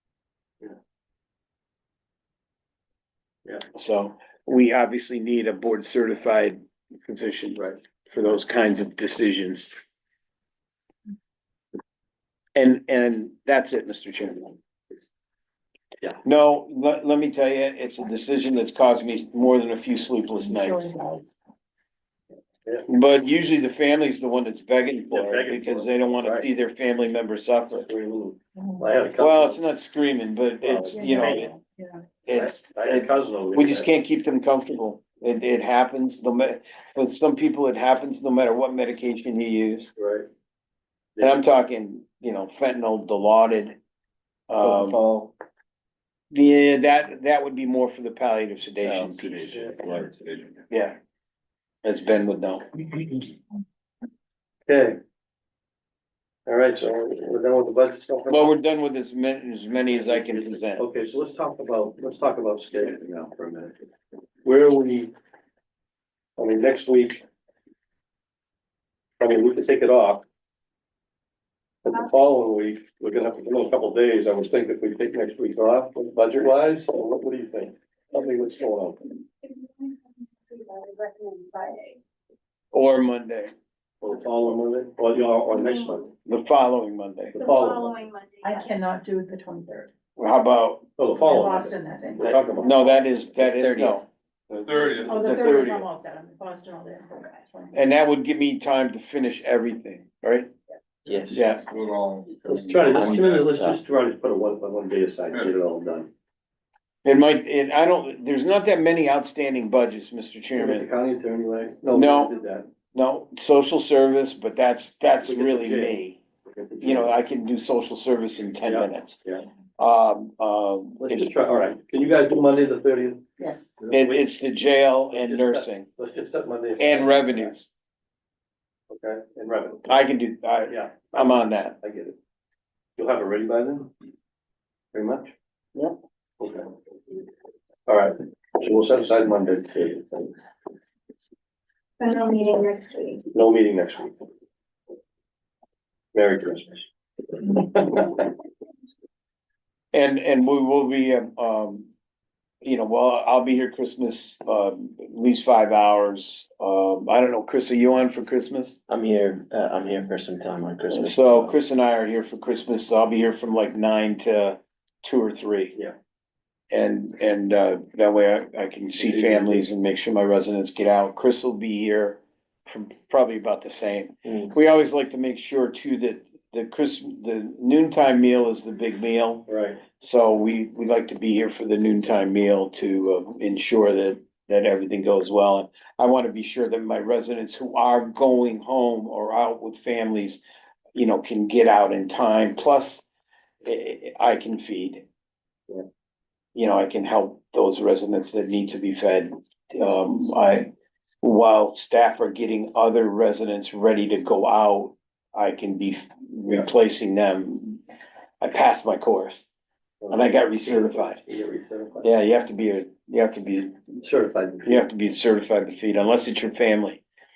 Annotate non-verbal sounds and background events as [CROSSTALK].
Yeah. Yeah. So we obviously need a board certified physician. Right. For those kinds of decisions. And, and that's it, Mr. Chairman. Yeah. No, let, let me tell you, it's a decision that's caused me more than a few sleepless nights. But usually the family's the one that's begging for Yeah, it begging for because it, they don't wanna right. see their family member suffer. Oh, I had a cousin. Well, it's not screaming, but it's, Well, you know, yeah. it's, I had a cousin over there. we just can't keep them comfortable. It, it happens, no matter, with some people, it happens no matter what medication you use. Right. And I'm talking, you know, fentanyl, Dilaudid. Um, Oh, yeah, that, that would be more for the palliative Oh, sedation piece. Yeah. As Ben would know. Okay. All right, so we're done with the budget stuff. Well, we're done with as many, as many as I can present. Okay, so let's talk about, let's talk about staffing now for a minute. Where are we? I mean, next week. I mean, we could take it off. But the following week, we're gonna have to go a couple of days, I would think if we take next week off, budget wise, so what, what do you think? Tell me what's going on. Or Monday, Or the following Monday, or the, or next Monday, the following Monday. The The following following Monday, I yes. cannot do the twenty-third. Well, How about, oh, the I'm following lost Monday. in that day. We're talking about. no, that is, that is, no. Thirtieth. Oh, The the third, 30th. I'm all set, I'm in Boston all day. And that would give me time to finish everything, right? Yes. Yeah, We're all- Let's try to, let's, do it, let's just try to put a one, one day aside, get it all done. it might, and I don't, there's not that many outstanding budgets, Mr. The Chairman. county attorney, like, no, No. we did that. No, social service, but that's, that's We get the really jail. me. You know, I can do social service in ten Yeah, minutes. yeah. Um, um, Let's just it- try, all right, can you guys do Monday the thirtieth? Yes, it's the jail and nursing Let's just set Monday. aside. and revenues. Okay, and revenue, I can do, I, yeah, I'm on that. I get it. You'll have it ready by then? Pretty much? Yeah. Okay. All right, so we'll set aside Monday, the 30th. Final meeting next week. no meeting next week. Merry Christmas. And, and we will be, um, um, you know, well, I'll be here Christmas, um, at least five hours. Um, I don't know, Chris, are you on for Christmas? [LAUGHS] I'm here, uh, I'm here for some time on Christmas. So Chris and I are here for Christmas, so I'll be here from like nine to two or three. Yeah. And, and, uh, that way I, I can see families and make sure my residents get out. Chris will be here from probably about the same. Mm. We always like to make sure too that the Chris, the noontime meal is the big meal. Right, So we, we like to be here for the noontime meal to uh, ensure that, that everything goes well. And I want to be sure that my residents who are going home or out with families, you know, can get out in time, plus eh, I can feed. Yeah. You know, I can help those residents that need to be fed. Um, I, while staff are getting other residents ready to go out, I can be replacing them. I passed my course. And I got recertified. Yeah, recertified. Yeah, you have to be a, you have to be, Certified. you have to be certified to feed unless it's your family.